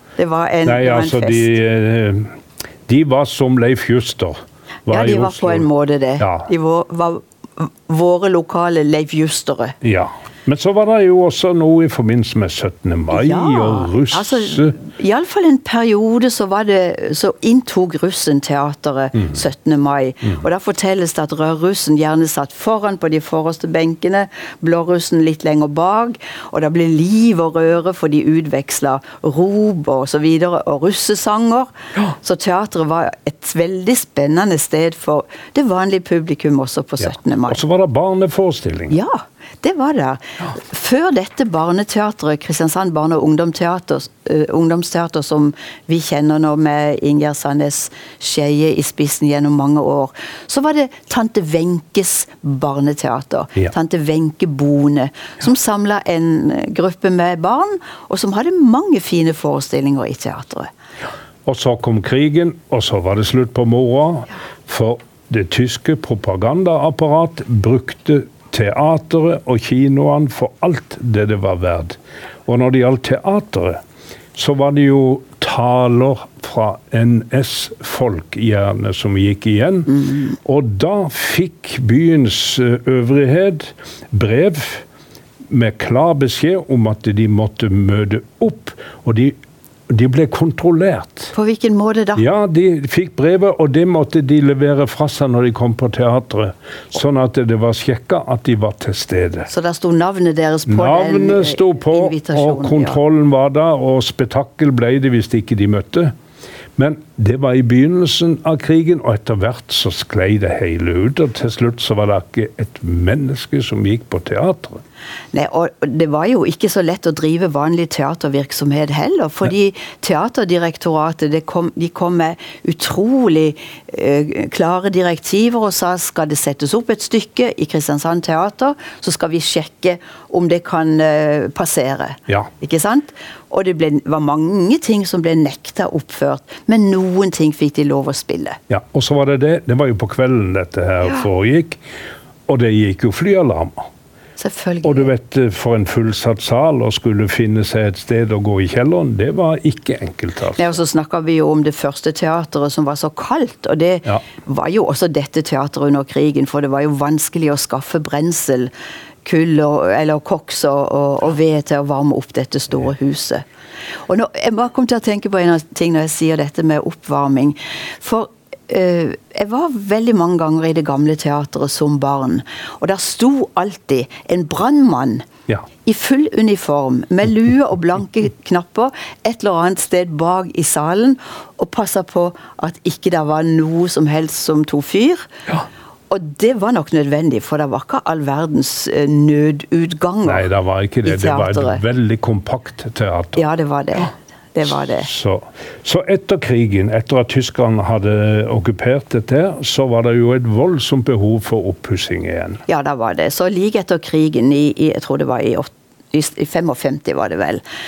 Det var en, Nei, det var en altså, fest. de, eh, de var som Leif Juster. Ja, de var på en måte det. Ja. De var, var våre lokale Leif Justere. Ja. Men så var det jo også noe i forbindelse med 17. mai og russe... altså, Iallfall en periode så, var det, så inntok russen teateret Mm. 17. mai. Og da fortelles det at rødrussen gjerne satt foran på de forreste benkene, blårussen litt lenger bak, og det ble liv og røre for de utveksla rop og så videre, og russesanger. Så teateret var et veldig spennende sted for det vanlige publikum også på 17. mai. Og så var det barneforestilling. Ja, det var det. Før dette barneteatret, Kristiansand barne- og ungdomsteater, uh, ungdomsteater som vi kjenner nå med Ingjerd Sandnes Skeie i spissen gjennom mange år, så var det Tante Wenches barneteater. Ja. Tante Wenche Bone, som samla en gruppe med barn, og som hadde mange fine forestillinger i teatret. Og så kom krigen, og så var det slutt på moroa. For det tyske propagandaapparat brukte teateret og kinoene for alt det det var verdt. Og når det gjaldt teateret, så var det jo taler fra NS-folk gjerne som gikk igjen. Og da fikk byens ø, øvrighet brev med klar beskjed om at de måtte møte opp. Og de, de ble kontrollert. På hvilken måte da? Ja, de fikk brevet, og det måtte de levere fra seg når de kom på teatret. Sånn at det var sjekka at de var til stede. Så der sto navnet deres på den invitasjonen? Navnet sto på, og kontrollen ja. var der, og spetakkel ble det hvis ikke de møtte. Men det var i begynnelsen av krigen, og etter hvert så sklei det hele ut. Og til slutt så var det ikke et menneske som gikk på teatret. Nei, og Det var jo ikke så lett å drive vanlig teatervirksomhet heller. Fordi Nei. Teaterdirektoratet kom, de kom med utrolig eh, klare direktiver og sa skal det settes opp et stykke i Kristiansand Teater, så skal vi sjekke om det kan eh, passere. Ja. Ikke sant? Og det ble, var mange ting som ble nekta oppført, men noen ting fikk de lov å spille. Ja, Og så var det det. Det var jo på kvelden dette her ja. foregikk, og det gikk jo flyalarmer. Selvfølgelig. Og du vet, eh, for en fullsatt sal å skulle finne seg et sted å gå i kjelleren, det var ikke enkelt. Altså. Ja, og så snakka vi jo om det første teateret som var så kaldt, og det ja. var jo også dette teateret under krigen, for det var jo vanskelig å skaffe brensel kull og, eller koks og, og, og, ved til å varme opp dette store huset. Og nå, Jeg bare kom til å tenke på en ting når jeg sier dette med oppvarming. For uh, jeg var veldig mange ganger i det gamle teatret som barn, og der sto alltid en brannmann. Ja. I full uniform, med lue og blanke knapper, et eller annet sted bak i salen, og passa på at ikke det var noe som helst som tok fyr. Ja. Og det var nok nødvendig, for det var ikke all verdens eh, nødutganger Nei, det var ikke det. Det var et veldig kompakt teater. Ja, det var det. Det var det. Så, så, etter krigen, etter at tyskerne hadde okkupert dette, så var det jo et voldsomt behov for oppussing igjen. Ja, det var det. Så like etter krigen, i, i, jeg tror det var i, i 55 var det vel,